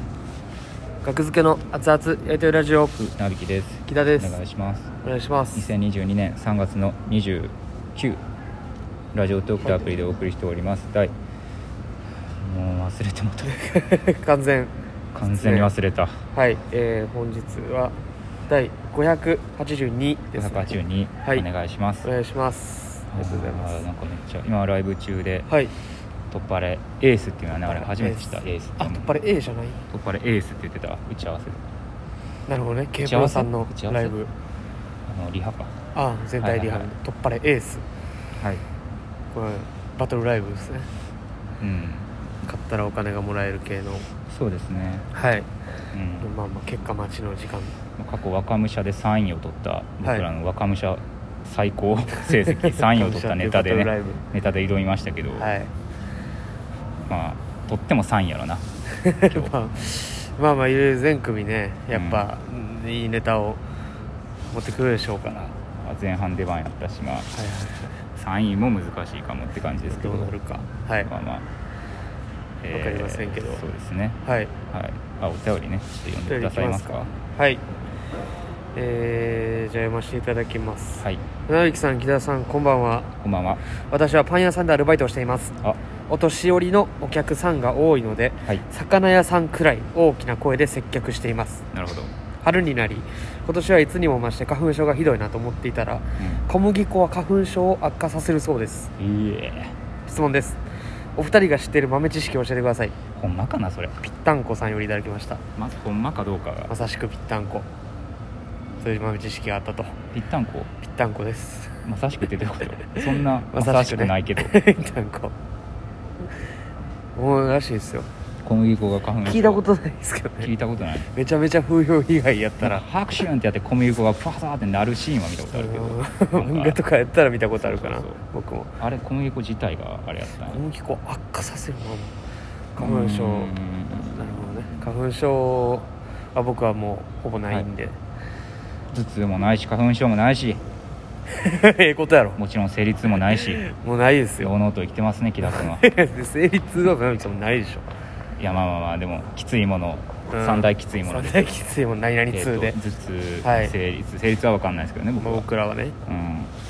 学付けの熱々やりとりラジオなびきです。木田ですお願いします。お願いします2022年3月の29ラジオトークというアプリでお送りしております。第もう忘れ てもた。完全完全に忘れた。はい、えー、本日は第582です、 182、はいお願いします。お願いしますありがとうございまあーすなんかめっちゃ今ライブ中ではい突破レエースっていうのはねあれ初めて知ったエエースってあいう突のっ張り A じゃない突破レエースって言ってた打ち合わせでなるほどね k 打 p ち合 o わせさんのライブあのリハかあー全体リハはいはい突破れエースはいこれバトルライブですねうん買ったらお金がもらえる系のそうですねはいうんまあまあ結果待ちの時間過去若武者で3位を取った僕らの若武者最高成績3位を 取ったネタでバトルライねブネタで挑みましたけど、はいまあ取っても3位や ろなまあ、まあまあいろいろ全組ねやっぱ、いいネタを持ってくるでしょうから、はい前半出番やったしまあ3位も難しいかもって感じですけどどうなるかはいまあまあわかりませんけどそうですねはいはいあお便りねちょっと読んでくださいますかお便りいきはいえー、じゃあ読ませていただきますはい船引さん木田さんこんばんはこんばんは私はパン屋さんでアルバイトをしていますあお年寄りのお客さんが多いのではい魚屋さんくらい大きな声で接客していますなるほど、春になり今年はいつにも増して花粉症がひどいなと思っていたら小麦粉は花粉症を悪化させるそうですうん、いいえ質問ですお二人が知っている豆知識を教えてくださいほんまかなそれぴったんこさんよりいただきましたまずほんまかどうかがまさしくぴったんこそういう豆知識があったとぴったんこぴったんこですまさしくってどういうことそんなままささししくねくないけどぴったんこもうらしいですよ小麦粉が花粉症聞いたことないですけど聞ねいたことないめちゃめちゃ風評被害やったたららハクシュンってやって小麦粉がファーサーってなるシーンは見たことあるけどうん漫画 とかやったら見たことあるかなそうそう僕もあれ小麦粉自体があれやったんや小麦粉を悪化させるもの花粉症うーんなるほどね花粉症は僕はもうほぼないんで、頭痛もないし花粉症もないし ええことやろもちろん生理痛もないしもうないですよ堂々と生きてますね木田君は生理痛はなみちゃんもないでしょいやまあまあまあでもきついものうん三大きついもの三で大きついもん何々痛えでーと、頭痛、はい生理痛生理痛は分かんないですけどね僕まあは、僕らはねうん